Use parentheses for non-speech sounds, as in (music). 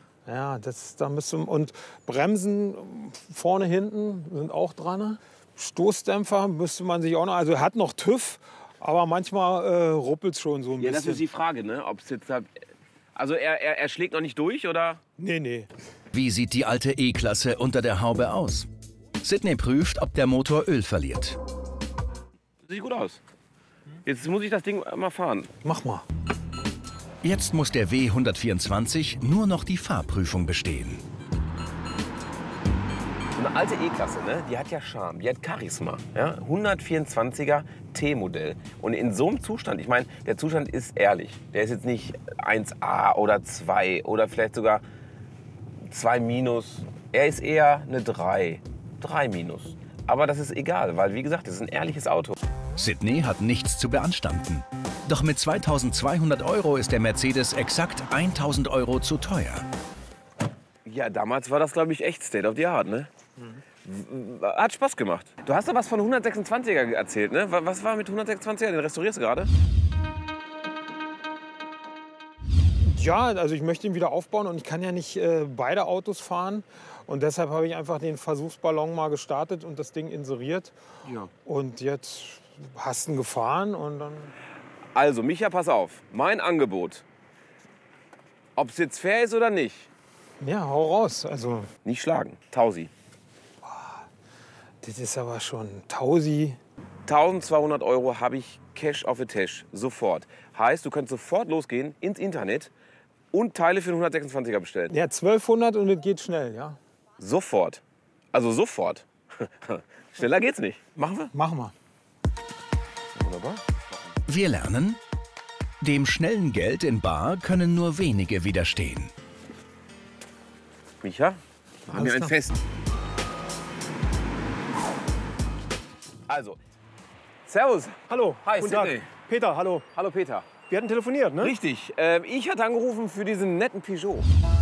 Ja, das, da müsste und Bremsen vorne, hinten sind auch dran. Stoßdämpfer müsste man sich auch noch. Also er hat noch TÜV, aber manchmal äh, ruppelt es schon so ein Ja, das bisschen. ist die Frage, ne? Ob es jetzt. Also er, er, er schlägt noch nicht durch, oder? nee, nee. Wie sieht die alte E-Klasse unter der Haube aus? Sydney prüft, ob der Motor Öl verliert. Sieht gut aus. Jetzt muss ich das Ding mal fahren. Mach mal. Jetzt muss der W124 nur noch die Fahrprüfung bestehen. Eine alte E-Klasse, ne? Die hat ja Charme, die hat Charisma. Ja? 124er T-Modell. Und in so einem Zustand, ich meine, der Zustand ist ehrlich. Der ist jetzt nicht 1A oder 2 oder vielleicht sogar 2 minus. Er ist eher eine 3. 3 minus. Aber das ist egal, weil wie gesagt, das ist ein ehrliches Auto. Sydney hat nichts zu beanstanden. Doch mit 2200 Euro ist der Mercedes exakt 1000 Euro zu teuer. Ja, damals war das, glaube ich, echt State of the Art, ne? W- Hat Spaß gemacht. Du hast doch was von 126er erzählt, ne? Wa- Was war mit 126er? Den restaurierst du gerade? Ja, also ich möchte ihn wieder aufbauen und ich kann ja nicht äh, beide Autos fahren. Und deshalb habe ich einfach den Versuchsballon mal gestartet und das Ding inseriert. Ja. Und jetzt hast du ihn gefahren und dann. Also, Micha, pass auf. Mein Angebot. Ob es jetzt fair ist oder nicht, Ja, hau raus. Also, nicht schlagen. Tausi. das ist aber schon Tausi. 1200 Euro habe ich Cash auf the Tash. Sofort. Heißt, du könntest sofort losgehen ins Internet und Teile für den 126er bestellen. Ja, 1200 und es geht schnell, ja. Sofort. Also sofort. (laughs) Schneller geht's nicht. Machen wir? Machen wir. Wunderbar. Wir lernen, dem schnellen Geld in Bar können nur wenige widerstehen. Micha, machen wir ein klar. Fest. Also, Servus. Hallo. Hi, guten. Tag. Peter, hallo. Hallo Peter. Wir hatten telefoniert, ne? Richtig. Ähm, ich hatte angerufen für diesen netten Peugeot.